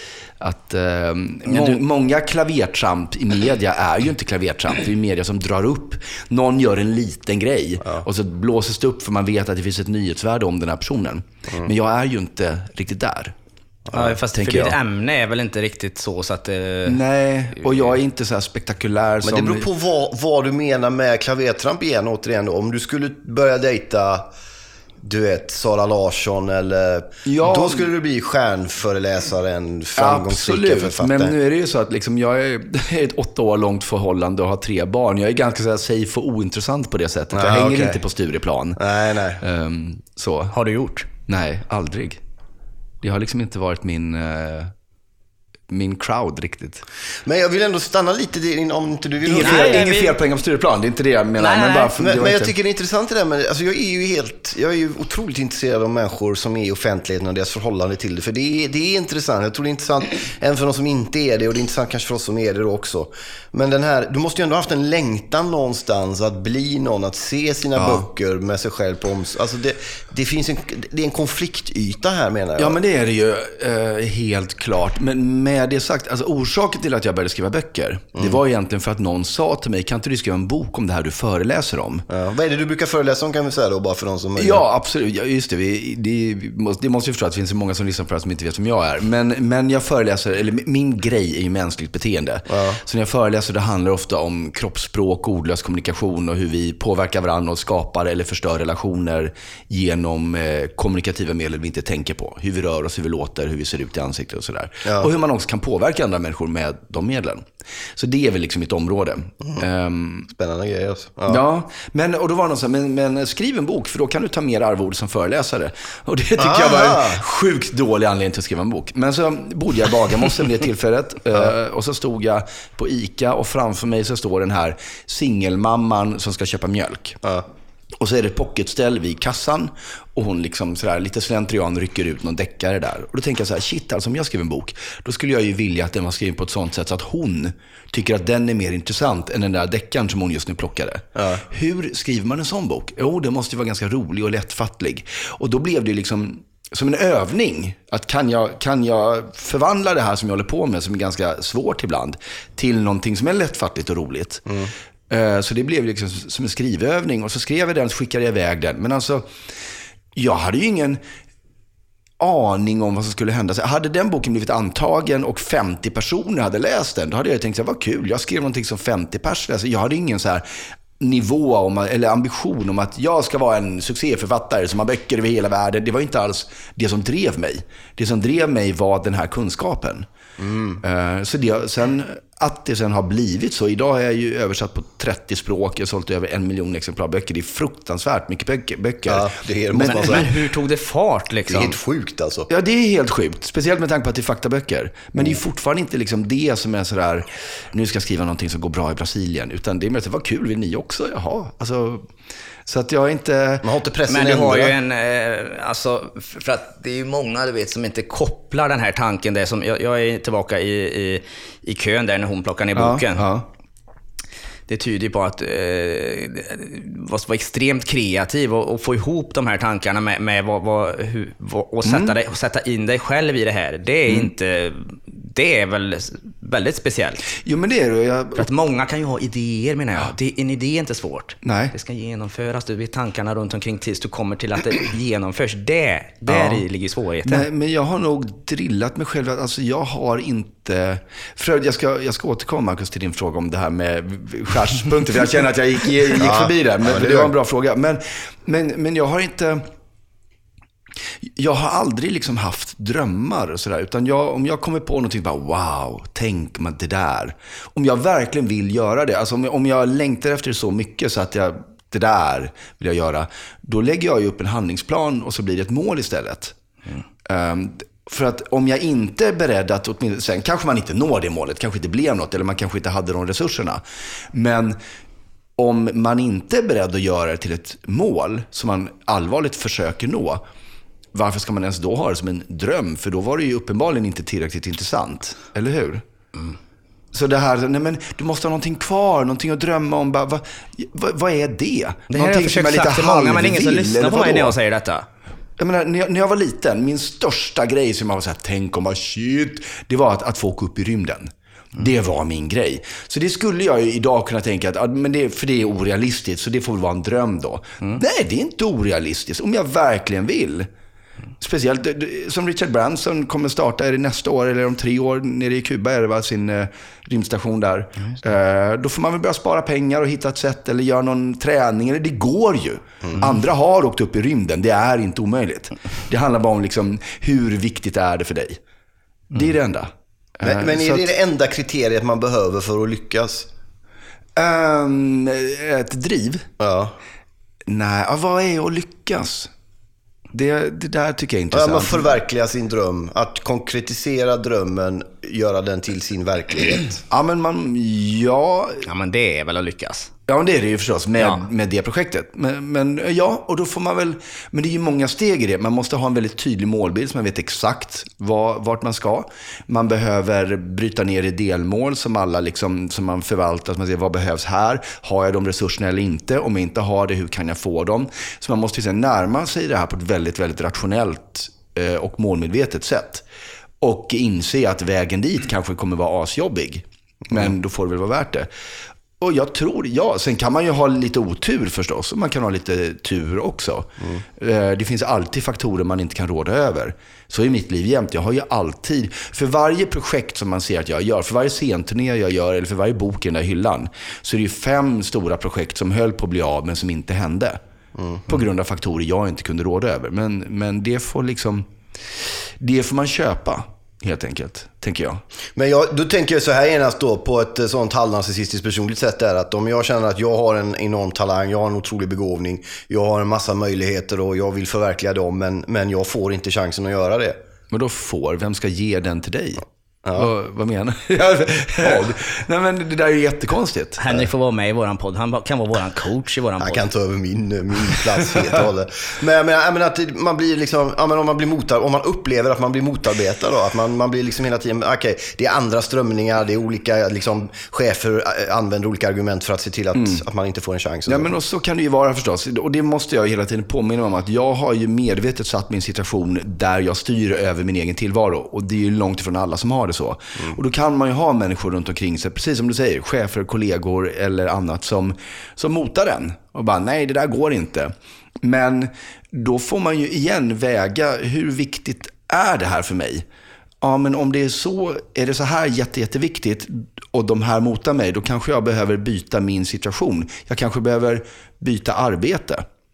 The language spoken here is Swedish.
att eh, må, många klavertramp i media är ju inte klavertramp. Det är media som drar upp. Någon gör en liten grej och så blåses det upp för man vet att det finns ett nyhetsvärde om den här personen. Men jag är ju inte riktigt där. Ja, fast för tänker ditt jag. ämne är väl inte riktigt så, så att... eh, Nej, och jag är inte så här spektakulär Men som... det beror på vad, vad du menar med klavertramp igen, återigen då. Om du skulle börja dejta, du vet, Sara Larsson eller... Ja. Då skulle du bli stjärnföreläsare, en framgångsrika Absolut, författare. men nu är det ju så att liksom jag är i ett åtta år långt förhållande och har tre barn. Jag är ganska så här, safe och ointressant på det sättet. jag Ah, hänger okej. inte på Stureplan. Nej, nej. Ehm, så. Har du gjort? Nej, aldrig. Det har liksom inte varit min, eh, min crowd riktigt. Men jag vill ändå stanna lite där, om inte du vill... Inget Nej, fel, ingen vill- fel poäng om Stureplan, det är inte det jag menar. Nej, men nej, bara för, Men, men jag inte- tycker det är intressant det där med, alltså jag är ju helt, jag är ju otroligt intresserad av människor som är i offentligheten och deras förhållande till det. För det är, det är intressant. Jag tror det är intressant även för de som inte är det och det är intressant kanske för oss som är det då också. Men den här, du måste ju ändå ha haft en längtan någonstans att bli någon, att se sina böcker med sig själv på oms... Alltså det, det finns en, det är en konfliktyta här menar jag. Ja, men det är det ju eh, helt klart. Men med det sagt, alltså, orsaken till att jag började skriva böcker, det var egentligen för att någon sa till mig, kan inte du skriva en bok om det här du föreläser om? Ja, vad är det du brukar föreläsa om kan vi säga då, bara för de som... Ja, absolut. Ja, just det. Vi, det, vi måste, det måste ju förstå att det finns så många som lyssnar på det här som inte vet vem jag är. Men, men jag föreläser, eller min grej är ju mänskligt beteende. Så när jag föreläser, det handlar ofta om kroppsspråk, ordlös kommunikation och hur vi påverkar varandra och skapar eller förstör relationer genom eh, kommunikativa medel vi inte tänker på. Hur vi rör oss, hur vi låter, hur vi ser ut i ansiktet och sådär. Ja. Och hur man också kan påverka andra människor med de medlen. Så det är väl liksom mitt område. Ehm, Spännande grejer alltså. Ja, men, och då var det någon så här, men, men skriv en bok för då kan du ta mer arvode som föreläsare. Och det tycker jag var en sjukt dålig anledning till att skriva en bok. Men så bodde jag i Bagarmossen vid det tillfället eh, och så stod jag på ICA och framför mig så står den här singelmamman som ska köpa mjölk. Ja. Och så är det ett pocketställ vid kassan och hon liksom sådär, lite slentrian rycker ut någon deckare där. Och då tänker jag så här, shit alltså om jag skriver en bok, då skulle jag ju vilja att den var skriven på ett sånt sätt så att hon tycker att den är mer intressant än den där deckaren som hon just nu plockade. Hur skriver man en sån bok? Jo, den måste ju vara ganska rolig och lättfattlig. Och då blev det ju liksom som en övning. Att kan jag, kan jag förvandla det här som jag håller på med, som är ganska svårt ibland, till någonting som är lättfattligt och roligt. Eh, Eh, så det blev liksom som en skrivövning. Och så skrev jag den, så skickade jag iväg den. Men alltså, jag hade ju ingen aning om vad som skulle hända. Så hade den boken blivit antagen och 50 personer hade läst den, då hade jag tänkt så här, vad kul, jag skrev någonting som 50 pers läser. Jag hade ingen så här nivå om, eller ambition om att jag ska vara en succéförfattare som har böcker över hela världen. Det var inte alls det som drev mig. Det som drev mig var den här kunskapen. Eh, Så det, sen att det sen har blivit så. Idag är jag ju översatt på 30 språk. Jag har sålt över en miljon exemplar böcker. Det är fruktansvärt mycket böcker. böcker. Ja, det är, men, man säga. Men hur tog det fart Det är liksom? helt sjukt alltså. Ja, det är helt sjukt. Speciellt med tanke på att det är faktaböcker. Men det är fortfarande inte liksom det som är sådär, nu ska jag skriva någonting som går bra i Brasilien. Utan det är mer så, vad kul, vill ni också? Jaha. Alltså, så att jag är inte... Man har inte pressen Men du har ju ändå. en, eh, alltså, för att det är ju många du vet som inte kopplar den här tanken. Det som, jag, jag är tillbaka i, i, i kön där när hon plockar ner boken. Ja, Det tyder på att eh, vara extremt kreativ och, och få ihop de här tankarna med, med vad, vad, hur, vad, och, sätta Mm. dig, och sätta in dig själv i det här. Det är inte... Det är väl väldigt speciellt. Jo, men det är det. Jag, För att många kan ju ha idéer menar jag. Det, en idé är inte svårt. Nej. Det ska genomföras, du vet tankarna runt omkring tills du kommer till att det genomförs. Det, där i ligger svårigheten. Men, men jag har nog drillat mig själv. Alltså jag har inte... För jag ska, jag ska återkomma Marcus till din fråga om det här med skärspunkter. För jag känner att jag gick, gick förbi det. Men, Ja, det det var en bra fråga. Men, men, men jag har inte... Jag har aldrig liksom haft drömmar och sådär. Utan jag, om jag kommer på någonting, bara wow, tänk man det där. Om jag verkligen vill göra det. Alltså om jag, om jag längtar efter det så mycket så att jag, det där vill jag göra. Då lägger jag ju upp en handlingsplan och så blir det ett mål istället. Ehm, för att om jag inte är beredd att, åtminstone, sen kanske man inte når det målet, kanske inte blev något, eller man kanske inte hade de resurserna. Men om man inte är beredd att göra det till ett mål som man allvarligt försöker nå, varför ska man ens då ha det som en dröm? För då var det ju uppenbarligen inte tillräckligt intressant. Eller hur? Så det här, nej men du måste ha någonting kvar, någonting att drömma om. Bara, vad, vad, vad är det? Det här har jag försökt sagt till många, men ingen som lyssnar på mig när jag säger detta. Jag menar, när, jag, när jag var liten, min största grej som jag var såhär, tänk om, vad shit, det var att, att få åka upp i rymden. Det var min grej. Så det skulle jag ju idag kunna tänka att, ja, men det, för det är orealistiskt, så det får väl vara en dröm då. Nej, det är inte orealistiskt. Om jag verkligen vill. Speciellt som Richard Branson kommer starta, är det nästa år eller om tre år, nere i Kuba är det va, sin eh, rymdstation där. Eh, då får man väl börja spara pengar och hitta ett sätt eller göra någon träning. Eller det går ju. Andra har åkt upp i rymden, det är inte omöjligt. Det handlar bara om liksom, hur viktigt är det för dig. Det är det enda. Men, Eh, men är det att, det enda kriteriet man behöver för att lyckas? ehm, ett driv? Ja. Nej, vad är att lyckas? Det, det där tycker jag är Ja, intressant. man förverkliga sin dröm. Att konkretisera drömmen, göra den till sin verklighet. Ja, men man, ja, Ja, men det är väl att lyckas. Ja, men det är det ju förstås med, Ja. med det projektet. Men, men ja, och då får man väl... Men det är ju många steg i det. Man måste ha en väldigt tydlig målbild så man vet exakt var, vart man ska. Man behöver bryta ner i delmål som alla liksom, som man förvaltar. Så man ser vad behövs här? Har jag de resurserna eller inte? Om jag inte har det, hur kan jag få dem? Så man måste ju sen närma sig det här på ett väldigt, väldigt rationellt eh, och målmedvetet sätt. Och inse att vägen dit kanske kommer vara asjobbig. Men då får det väl vara värt det. Och jag tror, ja, sen kan man ju ha lite otur förstås. Och man kan ha lite tur också. Eh, Det finns alltid faktorer man inte kan råda över. Så är mitt liv jämt. Jag har ju alltid, för varje projekt som man ser att jag gör, för varje scenturné jag gör, eller för varje bok i den där hyllan, så är det ju fem stora projekt som höll på att bli av, men som inte hände. På grund av faktorer jag inte kunde råda över. Men, men det får liksom, det får man köpa, helt enkelt, tänker jag. Men jag, då tänker jag så här genast då på ett eh, sånt halvnarcissistiskt personligt sätt är att om jag känner att jag har en enorm talang, jag har en otrolig begåvning, jag har en massa möjligheter och jag vill förverkliga dem men, men jag får inte chansen att göra det. Men då får, vem ska ge den till dig? Vad, vad menar du? Ja, Nej men det där är ju jättekonstigt. Henrik får vara med i våran podd. Han kan vara våran coach i våran Han podd. kan ta över min, min plats helt och hållet. Men jag menar, jag menar att man blir liksom, ja, men om man blir motar, om man upplever att man blir motarbetad då, att man, man blir liksom hela tiden, okej, det är andra strömningar, det är olika, liksom, chefer äh, använder olika argument för att se till att, att man inte får en chans. och Ja, men och så kan det ju vara förstås. Och det måste jag hela tiden påminna om att jag har ju medvetet satt en situation där jag styr över min egen tillvaro. Och det är ju långt ifrån alla som har det så. Och då kan man ju ha människor runt omkring sig, precis som du säger, chefer, kollegor eller annat som, som motar en. Och bara, nej det där går inte. Men då får man ju igen väga, hur viktigt är det här för mig? Ja, men om det är så, är det så här jätte, jätteviktigt och de här motar mig, då kanske jag behöver byta min situation. Jag kanske behöver byta arbete